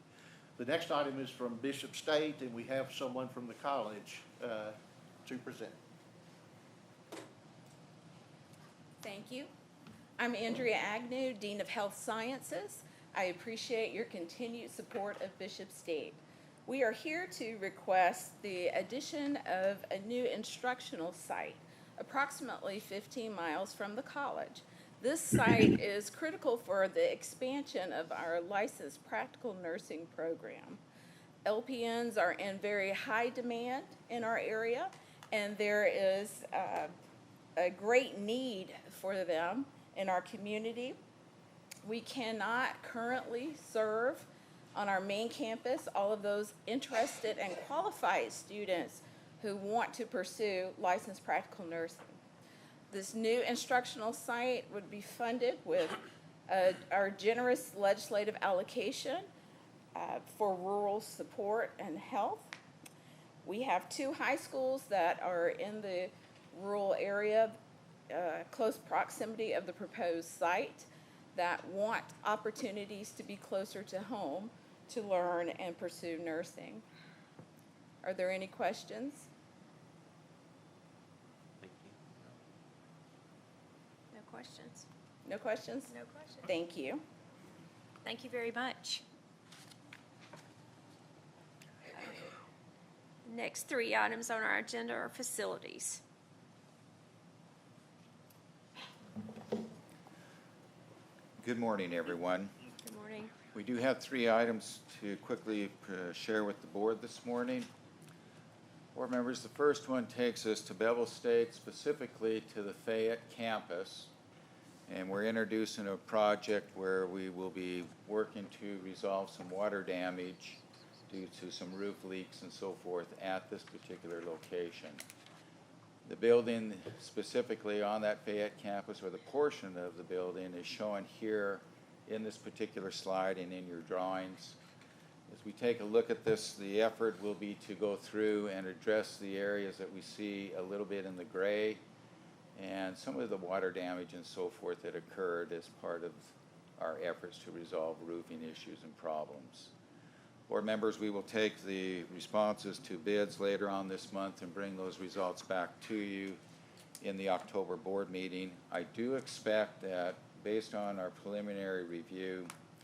The next item is from Bishop State, and we have someone from the college uh, to present. Thank you. I'm Andrea Agnew, Dean of Health Sciences. I appreciate your continued support of Bishop State. We are here to request the addition of a new instructional site approximately 15 miles from the college. This site is critical for the expansion of our licensed practical nursing program. LPNs are in very high demand in our area, and there is uh, a great need for them in our community. We cannot currently serve on our main campus all of those interested and qualified students who want to pursue licensed practical nursing. This new instructional site would be funded with uh, our generous legislative allocation uh, for rural support and health. We have two high schools that are in the rural area, uh, close proximity of the proposed site, that want opportunities to be closer to home to learn and pursue nursing. Are there any questions? Thank you. No questions? No questions? No questions. Thank you. Thank you very much. Next three items on our agenda are facilities. Good morning, everyone. Good morning. We do have three items to quickly uh, share with the board this morning. Board members, the first one takes us to Bevel State, specifically to the Fayette campus. And we're introducing a project where we will be working to resolve some water damage due to some roof leaks and so forth at this particular location. The building specifically on that Fayette campus, or the portion of the building, is shown here in this particular slide and in your drawings. As we take a look at this, the effort will be to go through and address the areas that we see a little bit in the gray and some of the water damage and so forth that occurred as part of our efforts to resolve roofing issues and problems. Board members, we will take the responses to bids later on this month and bring those results back to you in the October board meeting. I do expect that, based on our preliminary review,